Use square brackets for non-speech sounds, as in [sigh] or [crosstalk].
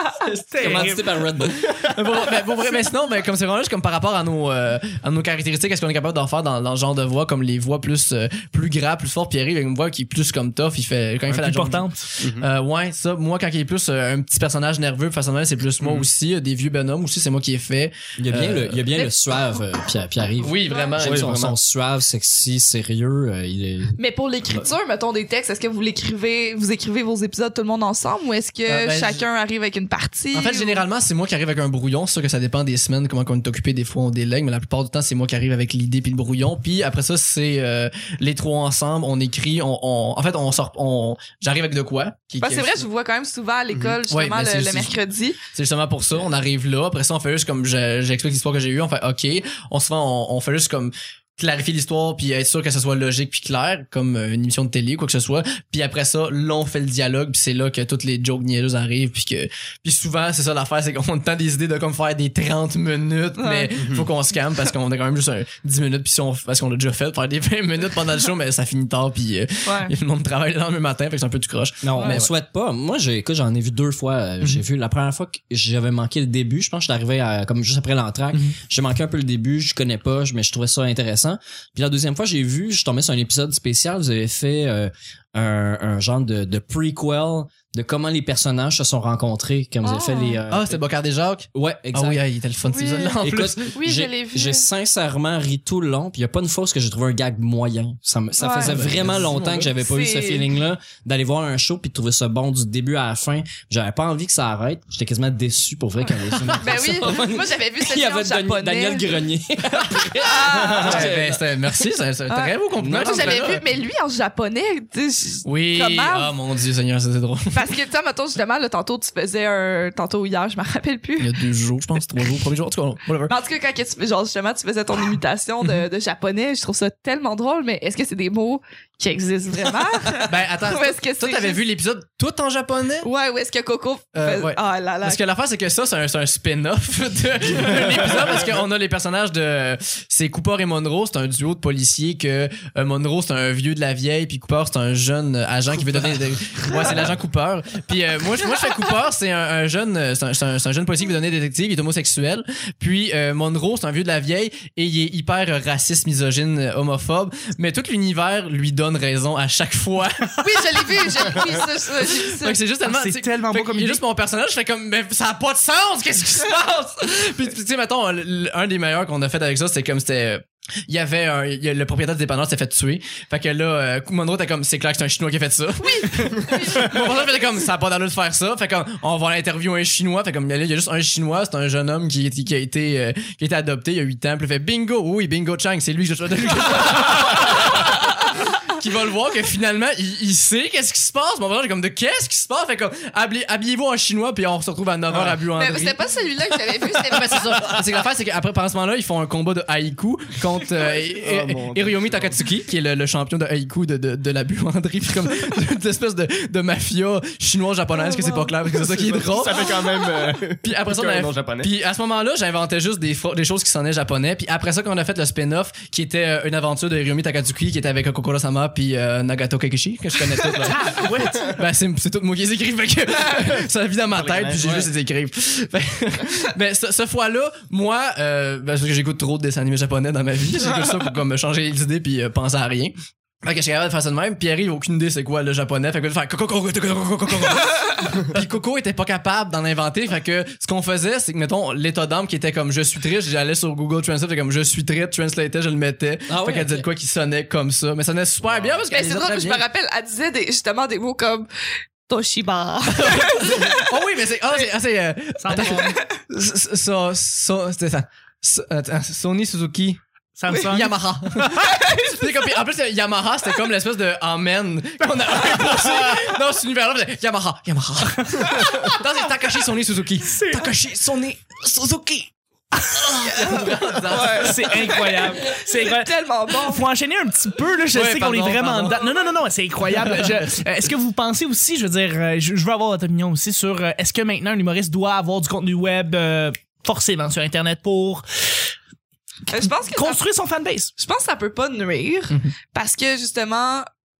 C'était Commandité par Red Bull. mais, pour- mais pour vrai, mais sinon, ben, comme c'est vraiment juste comme par rapport à nos, euh, à nos caractéristiques, est-ce qu'on est capable d'en faire dans, dans le genre de voix, comme les voix plus, euh, plus gras, plus fortes, Pierre, il a une voix qui est plus comme tough, il fait, quand il fait la plus journée. importante. Euh, ouais, ça, moi, quand il est plus euh, un petit personnage nerveux, personnel, c'est plus moi aussi. Euh, Des vieux bonhommes aussi, c'est moi qui ai fait. Il y a bien, Euh, le, il y a bien le suave, euh, Pierre, Pierre Yves. Oui, vraiment. J'aime oui, son, vraiment. son suave, sexy, sérieux. euh, il est... Mais pour l'écriture, mettons des textes, est-ce que vous l'écrivez, vous écrivez vos épisodes tout le monde ensemble ou est-ce que Euh, ben, chacun arrive avec une partie? En fait, ou- généralement, c'est moi qui arrive avec un brouillon. C'est sûr que ça dépend des semaines, comment on est occupé. Des fois, on délègue, mais la plupart du temps, c'est moi qui arrive avec l'idée puis le brouillon. Puis après ça, c'est euh, les trois ensemble. On écrit. On, on- en fait, on sort. On, j'arrive avec de quoi. qui- Parce qui- que c'est vrai, je vous vois quand même souvent à l'école, Mhm. Ouais, justement, mais c'est le, le juste- mercredi. [laughs] C'est justement pour ça. On arrive là. Après ça, on fait juste comme je- j'explique l'histoire que j'ai eue. On fait OK. On se fait, on, on fait juste comme clarifier l'histoire puis être sûr que ce soit logique puis clair comme euh, une émission de télé ou quoi que ce soit puis après ça là on fait le dialogue puis c'est là que toutes les jokes niaiseuses arrivent puis que puis souvent c'est ça l'affaire c'est qu'on [laughs] a tant des idées de comme faire des 30 minutes mais Ouais. faut qu'on se calme parce qu'on a quand même juste un 10 minutes puis si on parce qu'on l'a déjà fait faire des [laughs] 20 minutes pendant le show mais ça finit tard puis euh, Ouais. le monde travaille le lendemain matin fait que c'est un peu du croche Non, Mais mais ouais. Mhm. souhaite pas. Moi, j'ai, écoute, j'en ai vu deux fois. Euh, J'ai vu la première fois que j'avais manqué le début. Je pense que j'étais arrivé à, comme juste après l'entraque. Mhm. J'ai manqué un peu le début. Je connais pas, je- mais je trouvais ça intéressant. Puis la deuxième fois, j'ai vu, je suis tombé sur un épisode spécial. Vous avez fait euh, un, un genre de, de prequel de comment les personnages se sont rencontrés, comme vous avez Ah. fait les. euh, ah c'était Bocard des Jacques ouais, ah exact. oui ah, il était le fun de Oui. ces là en plus Écoute, Oui, j'ai- je l'ai vu. J'ai sincèrement ri tout le long, puis il a pas une fausse que j'ai trouvé un gag moyen. Ça, me- ça Ouais. faisait Ah ben, vraiment vas-y, longtemps mon que j'avais pas eu ce C'est- feeling-là d'aller voir un show puis de trouver ça bon du début à la fin. J'avais pas envie que ça arrête. J'étais quasiment déçu pour vrai quand les films. [laughs] [laughs] Ben oui, moi j'avais vu cette Il y avait séance Dan- japonaise. Daniel Grenier. Ah! Ouais, ben, c'est- merci, c'est c'est un Ah. très beau compliment. Non, Moi, j'avais Là. vu, mais lui en japonais, tu sais, je- Oui, Comment? ah mon dieu Seigneur, ça, c'est drôle. parce que, tu sais, mettons, justement, là, tantôt, tu faisais un. Tantôt hier, je m'en rappelle plus. Il y a deux jours, je pense, trois jours, premier jour, en tout cas, whatever. Mais En tout cas, quand que tu, genre, justement, tu faisais ton imitation [laughs] de, de japonais, je trouve ça tellement drôle, mais est-ce que c'est des mots qui existent vraiment? [laughs] Ben attends, ou est-ce que toi c'est. t'avais juste- vu l'épisode tout en japonais? Ouais, ou est-ce que Coco. Euh, fais- ouais. Ah là là. Parce que l'affaire, c'est que ça, c'est un, c'est un spin-off [laughs] de l'épisode parce qu'on a les personnages de. C'est Cooper et Monroe, c'est un duo de policiers que euh, Monroe, c'est un vieux de la vieille, puis Cooper, c'est un jeune agent qui veut donner. des- Ouais, c'est l'agent Cooper. Puis euh, moi, je- moi, je fais Cooper, c'est un, un jeune euh, c'est un, c'est un- c'est un jeune policier qui veut donner détective, il est homosexuel. Puis euh, Monroe, c'est un vieux de la vieille et il est hyper raciste, misogyne, euh, homophobe. Mais tout l'univers lui donne raison à chaque fois. Oui, je l'ai vu, je l'ai vu, ça, ça, j'ai vu ça. Fait que c'est juste tellement. Ah, c'est tu sais, tellement fait beau que comme il y a idée. juste mon personnage, je fais comme, mais ça a pas de sens, qu'est-ce qui [laughs] se passe? Puis, tu sais, mettons, le- le- un des meilleurs qu'on a fait avec ça, c'est comme c'était. Il y avait un, il y a- le propriétaire du dépanneur s'est fait tuer. Fait que là, euh, Monroe t'es comme, c'est clair que c'est un chinois qui a fait ça. Oui! Mon personnage était comme, ça a pas d'allure de faire ça. Fait comme, on va l'interviewer un chinois. Fait comme, là, il y a juste un chinois, c'est un jeune homme qui, qui a été, euh, qui a été adopté il y a 8 ans. Puis il fait bingo, oui, bingo Chang, c'est lui que je [laughs] qui va le voir que finalement il, il sait qu'est-ce qui se passe mon frère j'ai comme de qu'est-ce qui se passe fait comme habillez- habillez-vous en chinois puis on se retrouve à 9h à Mais Buandry c'était pas celui-là que j'avais vu, c'était c'est ça. C'est que l'affaire, c'est qu'après, pendant ce moment-là, ils font un combat de haïku contre euh, Oh, mon Dieu. Hiroyomi Takatsuki, qui est le, le champion de haïku de, de, de la buanderie, puis comme [laughs] une espèce de, de mafia chinois-japonaise, que c'est pas clair, parce que c'est ça qui est drôle. Ça fait quand même. euh, Puis après ça, on qu'un avait- nom japonais. puis à ce moment-là, j'inventais juste des, fro- des choses qui sonnaient japonais. Puis après ça, quand on a fait le spin-off, qui était euh, une aventure de Hiromi Takatsuki, qui était avec euh, Kokoro Sama puis euh, Nagato Kekishi, que je connais tout. là. ben, c'est, c'est tout moi qui les écris, fait que ça vit dans ma tête, puis j'ai juste les écrits. [laughs] Fait- Mais ce, ce fois-là, moi, euh, ben, parce que j'écoute trop de dessins animés japonais dans ma vie, [laughs] j'écoute ça pour comme me changer les idées puis euh, penser à rien. Fait que je suis capable de faire ça de même. Pierre, il a aucune idée c'est quoi le japonais. Fait que je vais faire coco, coco, coco, coco, coco, coco. Puis Coco était pas capable d'en inventer. Fait que ce qu'on faisait, c'est que, mettons, l'état d'âme qui était comme je suis triste, j'allais sur Google Translate, fait comme je suis triste, translated, je le mettais. Ah fait ouais, qu'elle disait de ok. quoi qui sonnait comme ça. Mais ça sonnait super [laughs] bien parce que. Mais Ben, c'est drôle, je me rappelle, elle disait des- justement des mots comme Toshiba. Oh oui, mais c'est. Ah, c'est. Ah, c'est. euh, Ça me attends. S- so- so- C'était ça. S- attends, Sony Suzuki. Samsung. Yamaha. C'était comme- puis en plus, Yamaha, c'était comme l'espèce de Amen qu'on a imposé dans cet univers-là. C'était Yamaha, Yamaha. Dans c'est Takashi Sony Suzuki. Takashi Sony Suzuki. C'est incroyable. C'est [laughs] C'est incroyable. tellement bon. Faut enchaîner un petit peu, là. Je Ouais, sais qu'on pardon, est vraiment pardon. dedans. Non, non, non, non, c'est incroyable. Je- euh, est-ce que vous pensez aussi, je veux dire, euh, je, je veux avoir votre opinion aussi sur euh, est-ce que maintenant un humoriste doit avoir du contenu web euh, forcément sur Internet pour Euh, Je pense que ça- construire son fanbase? je pense que ça peut pas nuire parce que justement